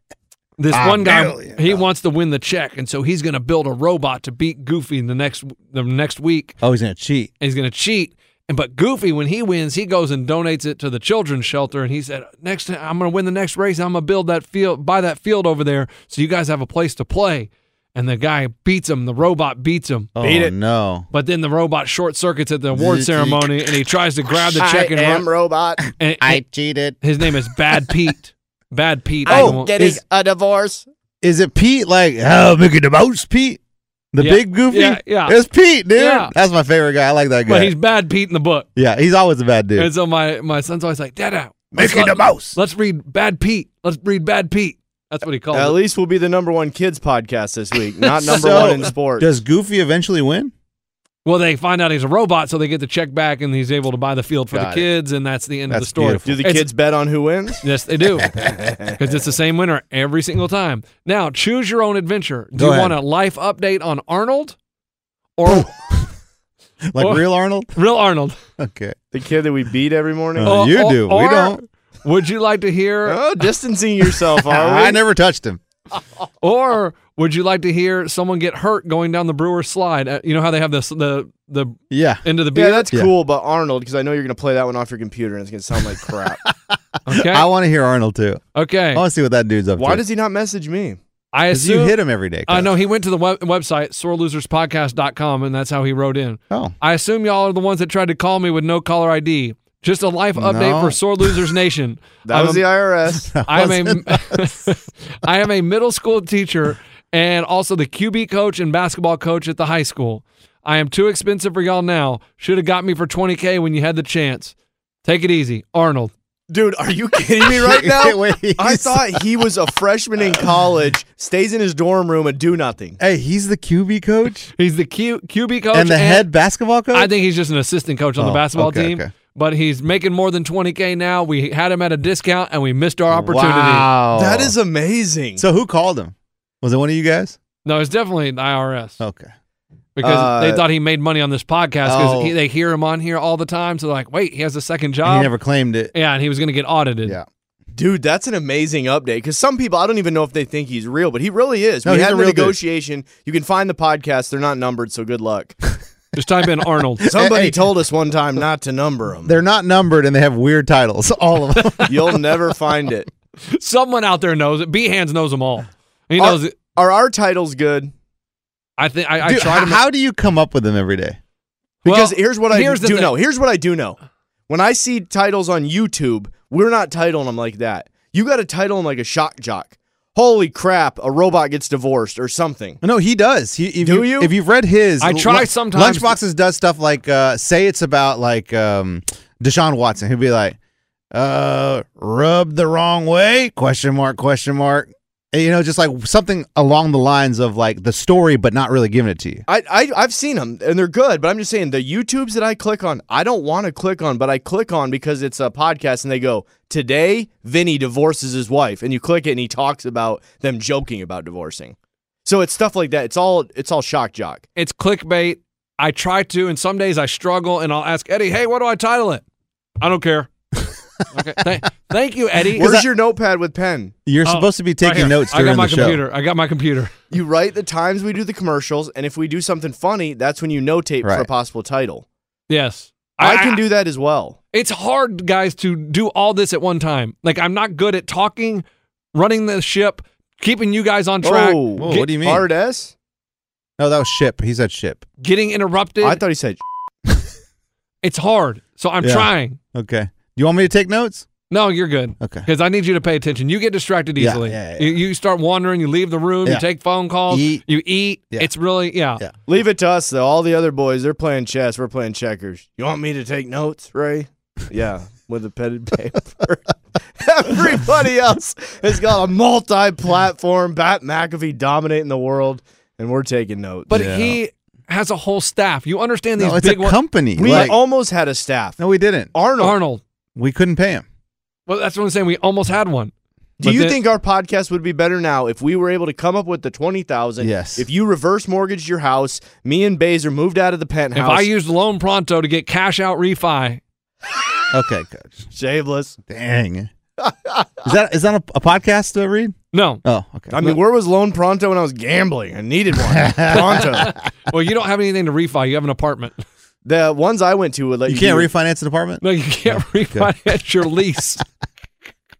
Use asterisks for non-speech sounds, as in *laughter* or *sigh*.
this Ah, one guy hell yeah. he wants to win the check, and so he's gonna build a robot to beat Goofy in the next the next week, Oh, he's gonna cheat. and he's gonna cheat. And but Goofy, when he wins, he goes and donates it to the children's shelter, and he said, "Next, time, I'm gonna win the next race. I'm gonna build that field, buy that field over there, so you guys have a place to play." And the guy beats him. The robot beats him. Oh Beat it. no. But then the robot short circuits at the award Zzzz. ceremony, and he tries to grab the check I and am run. *laughs* robot. and- I cheated. His name is *laughs* Bad Pete. Bad Pete. I'm Oh, getting is- a divorce. Is it Pete? Like, oh, Mickey the Mouse, Pete, the Yeah. big goofy. Yeah, yeah. It's Pete, dude. Yeah. That's my favorite guy. I like that guy. but he's Bad Pete in the book. yeah, he's always a bad dude. And so my, my son's always like, Dada, let's, Mickey the Mouse. let's read Bad Pete. Let's read Bad Pete. That's what he Oh. called At it. least we'll be the number one kids podcast this *laughs* week, not number So, one in sports. Does Goofy eventually win? Well, they find out he's a robot, so they get the check back, and he's able to buy the field for Got the it. kids, and that's the end of the That's story. beautiful. Do the It's- kids bet on who wins? Yes, they *laughs* do. Because it's the same winner every single time. Now, choose your own adventure. Do Go you ahead. want a life update on Arnold or Like Or- real Arnold? *laughs* real Arnold? Okay. The kid that we beat every morning? Uh, Or- you or- do. we or don't. Would you like to *laughs* hear, Oh, distancing yourself, are we? I never touched him. or would you like to hear someone get hurt going down the Brewer's slide? Uh, you know how they have this the the Yeah. end of the beer. yeah, that's Yeah. cool, but Arnold, because I know you're going to play that one off your computer and it's going to sound like *laughs* crap. okay. I want to hear Arnold too. okay. I want to see what that dude's up Why to. does he not message me? I 'Cause you assume. hit him every day? I Coach. know he went to the web- website soreleaserspodcast.com and that's how he wrote in. Oh. I assume y'all are the ones that tried to call me with no caller ID. Just a life update No. for Sore *laughs* Losers Nation. That I'm was a- the IRS. I am a *laughs* I am a middle school teacher and also the QB coach and basketball coach at the high school. I am too expensive for y'all now. Should have got me for 20k when you had the chance. Take it easy, Arnold. Dude, are you kidding me *laughs* right now? Wait. I thought he was a freshman in college, stays in his dorm room and do nothing. Hey, he's the QB coach He's the Q, QB coach and the head basketball coach. I think he's just an assistant coach on the Oh, basketball okay, team. okay. But he's making more than 20K now. We had him at a discount and we missed our opportunity. Wow, That is amazing. Oh. So who called him? Was it one of you guys? No, it's definitely the IRS Okay. because Uh, they thought he made money on this podcast because Oh. they hear him on here all the time. So, they're like, wait, he has a second job. And he never claimed it. yeah, and he was going to get audited. Yeah. Dude, that's an amazing update because some people, I don't even know if they think he's real, but he really is. No, we he's had a a real dude. negotiation. You can find the podcast. They're not numbered, so good *laughs* luck. Just type in Arnold. Somebody hey. told us one time not to number them. They're not numbered and they have weird titles, all of them. *laughs* You'll never find it. Someone out there knows it. B Hands knows them all. He Are- knows it. Are our titles good? I think I, *laughs* I Dude, tried h- him. how do you come up with them every day? Because Well, here's what I here's the do thing. know. Here's what I do know. When I see titles on YouTube, we're not titling them like that. You got to title them like a shock jock. Holy crap! A robot gets divorced or something. No, he does. He, if Do you, you? If you've read his, I try Lu- sometimes. Lunchboxes does stuff like uh, say it's about like um, Deshaun Watson. He'll be like, uh, "Rubbed the wrong way?" Question mark? Question mark? And, you know, just like something along the lines of like the story, but not really giving it to you. I, I I've seen them and they're good, but I'm just saying the YouTubes that I click on, I don't want to click on, but I click on because it's a podcast and they go today Vinny divorces his wife, and you click it and he talks about them joking about divorcing. So it's stuff like that. It's all it's all shock jock. it's clickbait. I try to, and some days I struggle, and I'll ask Eddie, "Hey, what do I title it?" I don't care. okay, Th- thank you, Eddie. Where's your notepad with pen? You're Oh, supposed to be right taking here. notes I during got my the computer. I got my computer. You write the times we do the commercials, and if we do something funny, that's when you notate for a Right. possible title. Yes, I, can do that as well. It's hard, guys, to do all this at one time. Like I'm not good at talking, running the ship, keeping you guys on track, Whoa. Whoa, what do you mean? Hard S? show. No, that was ship. He said ship. getting interrupted. I thought he said it's hard, so I'm Yeah. trying. Okay. You want me to take notes? No, you're good. Okay. Because I need you to pay attention. You get distracted Yeah, easily. yeah, yeah. You, you start wandering. You leave the room. Yeah. You take phone calls. Eat. You eat. Yeah. It's really yeah. Yeah. Leave it to us though. All the other boys, they're playing chess. We're playing checkers. You want me to take notes, Ray? *laughs* Yeah, with a pen and paper. *laughs* Everybody else has got a multi-platform. Bat McAfee dominating the world, and we're taking notes. But he has a whole staff. You understand these No, it's a big ones. company. we like, almost had a staff. no, we didn't. Arnold, Arnold. We couldn't pay him. Well, that's what I'm saying. We almost had one. do But you then- think our podcast would be better now if we were able to come up with the twenty thousand? Yes. If you reverse mortgaged your house, me and Baser moved out of the penthouse. If I used Loan Pronto to get cash out refi, Okay, coach. shaveless, *laughs* Dang. Is that is that a, a podcast to read? no. Oh, okay. I mean, where was Lone Pronto when I was gambling? I needed *laughs* one. Pronto. Well, you don't have anything to refi. You have an apartment. *laughs* The ones I went to would let you you, can't do- refinance an apartment. No, you can't refinance your lease.